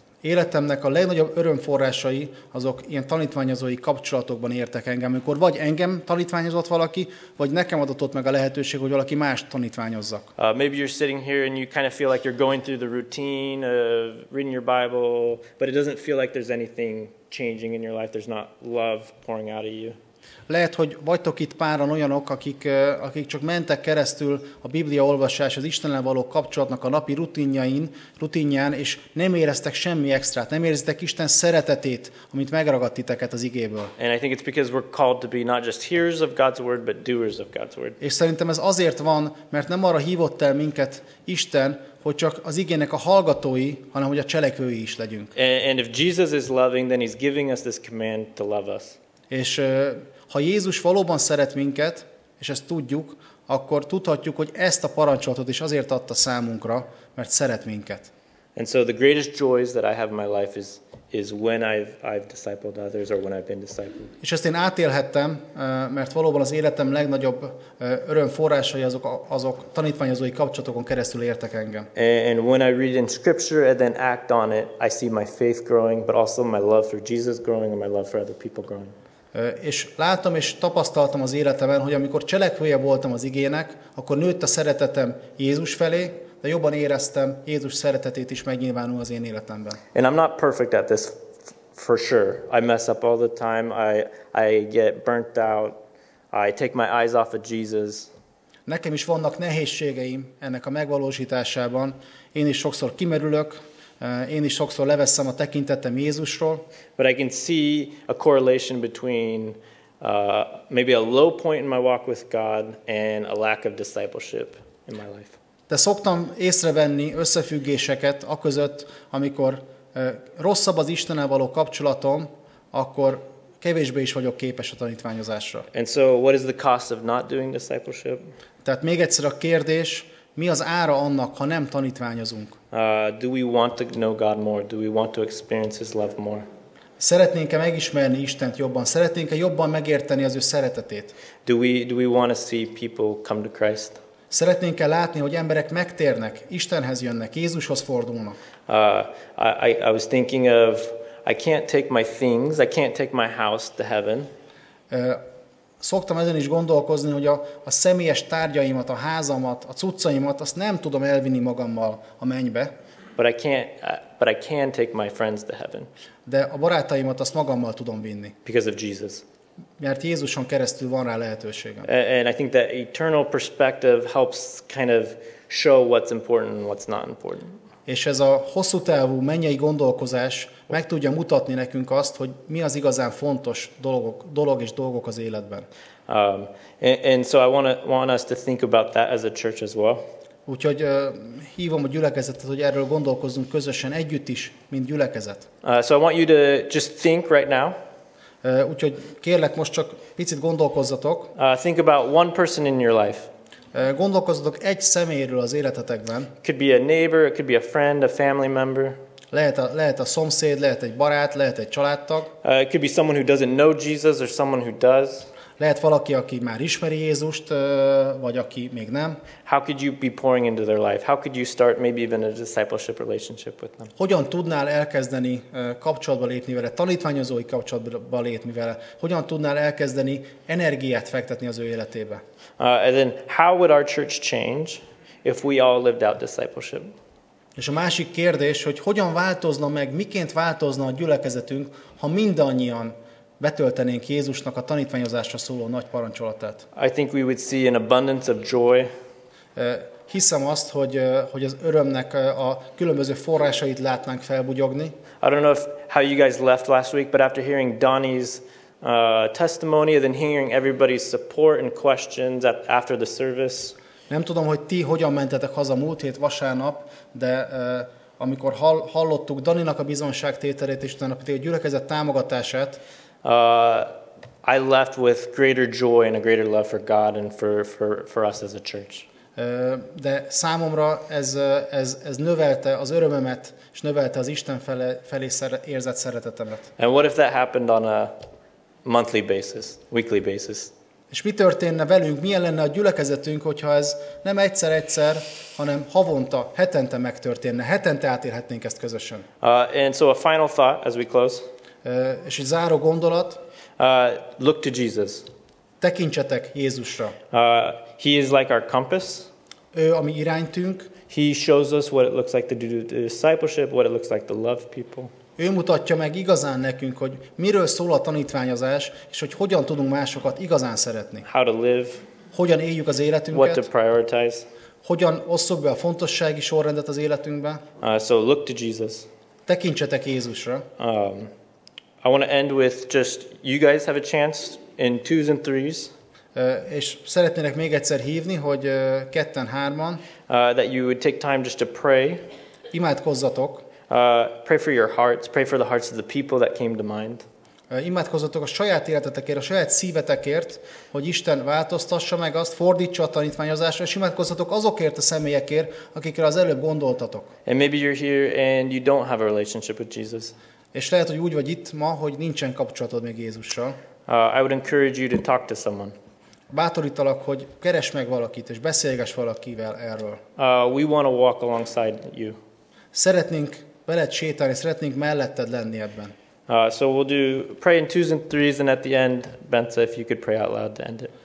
Életemnek a legnagyobb örömforrásai azok ilyen tanítványozói kapcsolatokban értek engem, amikor vagy engem tanítványozott valaki, vagy nekem adott ott meg a lehetőség, hogy valaki más tanítványozzak. Uh, maybe you're sitting here and you kind of feel like you're going through the routine of reading your Bible, but it doesn't feel like there's anything changing in your life. There's not love pouring out of you. Lehet, hogy vagytok itt páran olyanok, akik, ö, akik csak mentek keresztül a Biblia olvasás, az Istennel való kapcsolatnak a napi rutinjain, rutinján, és nem éreztek semmi extrát, nem érzitek Isten szeretetét, amit megragadt titeket az igéből. And I think it's because we're called to be not just hearers of God's word, but doers of God's word. És szerintem ez azért van, mert nem arra hívott el minket Isten, hogy csak az igének a hallgatói, hanem hogy a cselekvői is legyünk. And, and if Jesus is loving, then he's giving us this command to love us. És ö, ha Jézus valóban szeret minket, és ezt tudjuk, akkor tudhatjuk, hogy ezt a parancsolatot is azért adta számunkra, mert szeret minket. And so the greatest joys that I have in my life is, is when I've, I've discipled others or when I've been discipled. És ezt én átélhettem, ö, mert valóban az életem legnagyobb ö, öröm forrásai azok, azok tanítványozói kapcsolatokon keresztül értek engem. And, and when I read in scripture and then act on it, I see my faith growing, but also my love for Jesus growing and my love for other people growing. Ö, És láttam és tapasztaltam az életemben, hogy amikor cselekvője voltam az igének, akkor nőtt a szeretetem Jézus felé, de jobban éreztem Jézus szeretetét is megnyilvánul az én életemben. And I'm not perfect at this f- for sure. I mess up all the time. I, I get burnt out. I take my eyes off of Jesus. Nekem is vannak nehézségeim ennek a megvalósításában. Én is sokszor kimerülök, ö, én is sokszor leveszem a tekintetem Jézusról, But I can see a correlation between uh, maybe a low point in my walk with God and a lack of discipleship in my life. de szoktam észrevenni összefüggéseket a között, amikor ö, rosszabb az Istennel való kapcsolatom, akkor kevésbé is vagyok képes a tanítványozásra. And so, what is the cost of not doing discipleship? Tehát még egyszer a kérdés, mi az ára annak, ha nem tanítványozunk? Uh, do we want to know God more? Do we want to experience His love more? Szeretnénk-e megismerni Istent jobban? Szeretnénk-e jobban megérteni az ő szeretetét? Do we, do we want to see people come to Christ? Szeretnénk-e látni, hogy emberek megtérnek, Istenhez jönnek, Jézushoz fordulnak? Uh, I, I, I was thinking of I can't take my things, I can't take my house to heaven, Ö, Szoktam ezen is gondolkozni, hogy a, a személyes tárgyaimat, a házamat, a cuccaimat, azt nem tudom elvinni magammal a mennybe, but I can't. Uh, but I can take my friends to heaven de a barátaimat azt magammal tudom vinni, because of Jesus. mert Jézuson keresztül van rá lehetőségem. A- And I think that eternal perspective helps kind of show what's important and what's not important. És ez a hosszú távú mennyei gondolkozás meg tudja mutatni nekünk azt, hogy mi az igazán fontos dolgok, dolog és dolgok az életben. Um, and, and so I want to want us to think about that as a church as well. Úgyhogy ö, hívom a gyülekezetet, hogy erről gondolkozzunk közösen együtt is, mint gyülekezet. Uh, so I want you to just think right now. Ö, Úgyhogy kérlek, most csak picit gondolkozzatok. Uh, think about one person in your life. Ö, Gondolkozzatok egy személyről az életetekben. It could be a neighbor, it could be a friend, a family member, Lehet a, lehet a szomszéd, lehet egy barát, lehet egy családtag, uh, it could be someone who doesn't know Jesus or someone who does. lehet valaki, aki már ismeri Jézust, ö, vagy aki még nem. How could you be pouring into their life? How could you start maybe even a discipleship relationship with them? Hogyan tudnál elkezdeni ö, kapcsolatba lépni vele, tanítványozói kapcsolatba lépni vele? Hogyan tudnál elkezdeni energiát fektetni az ő életébe? Uh, and then, how would our church change if we all lived out discipleship? És a másik kérdés, hogy hogyan változna meg, miként változna a gyülekezetünk, ha mindannyian betöltenénk Jézusnak a tanítványozásra szóló nagy parancsolatát. I think we would see an abundance of joy. Ö, Hiszem azt, hogy, ö, hogy az örömnek ö, a különböző forrásait látnánk felbugyogni. I don't know if, how you guys left last week, but after hearing Donnie's uh, testimony and then hearing everybody's support and questions at, after the service, Nem tudom, hogy ti hogyan mentetek haza múlt hét vasárnap, de ö, amikor hall, hallottuk Daninak a bizonságtételét, és utána pedig a gyülekezet támogatását, uh, I left with greater joy and a greater love for God and for, for, for us as a church. ö, de számomra ez, ö, ez, ez növelte az örömömet, és növelte az Isten fele, felé szere, érzett szeretetemet. And what if that happened on a monthly basis, weekly basis? És mi történne velünk, milyen lenne a gyülekezetünk, hogyha ez nem egyszer-egyszer, hanem havonta, hetente megtörténne, hetente átélhetnénk ezt közösen. Uh, and so, a final thought as we close Ö, És egy záró gondolat, uh, look to Jesus. tekintsetek Jézusra. Uh, he is like our compass. Ő a mi iránytünk, He shows us what it looks like to do discipleship, what it looks like to love people. ő mutatja meg igazán nekünk, hogy miről szól a tanítványozás, és hogy hogyan tudunk másokat igazán szeretni. how to live, Hogyan éljük az what to életünket, prioritize. hogyan osszuk be a fontossági sorrendet az életünkbe. Uh, so look to Jesus. Tekintsetek Jézusra. Um, I want to end with just you guys have a chance in twos and threes Ö, És szeretnének még egyszer hívni, hogy ö, ketten, hárman uh, that you would take time just to pray. imádkozzatok, Uh, pray for your hearts, pray for the hearts of the people that came to mind. Ö, imádkozzatok a saját életetekért, a saját szívetekért, hogy Isten változtassa meg azt, fordítsa a tanítványozásra, és imádkozzatok azokért a személyekért, akikre az előbb gondoltatok. And maybe you're here and you don't have a relationship with Jesus. És lehet, hogy úgy vagy itt ma, hogy nincsen kapcsolatod még Jézussal. Uh, I would encourage you to talk to someone. Bátorítalak, hogy keresd meg valakit, és beszélgess valakivel erről. Uh, we want to walk alongside you. Szeretnénk veled sétálni, szeretnénk melletted lenni ebben. Uh, so we'll do pray in twos and threes, and at the end, Benza, if you could pray out loud to end it.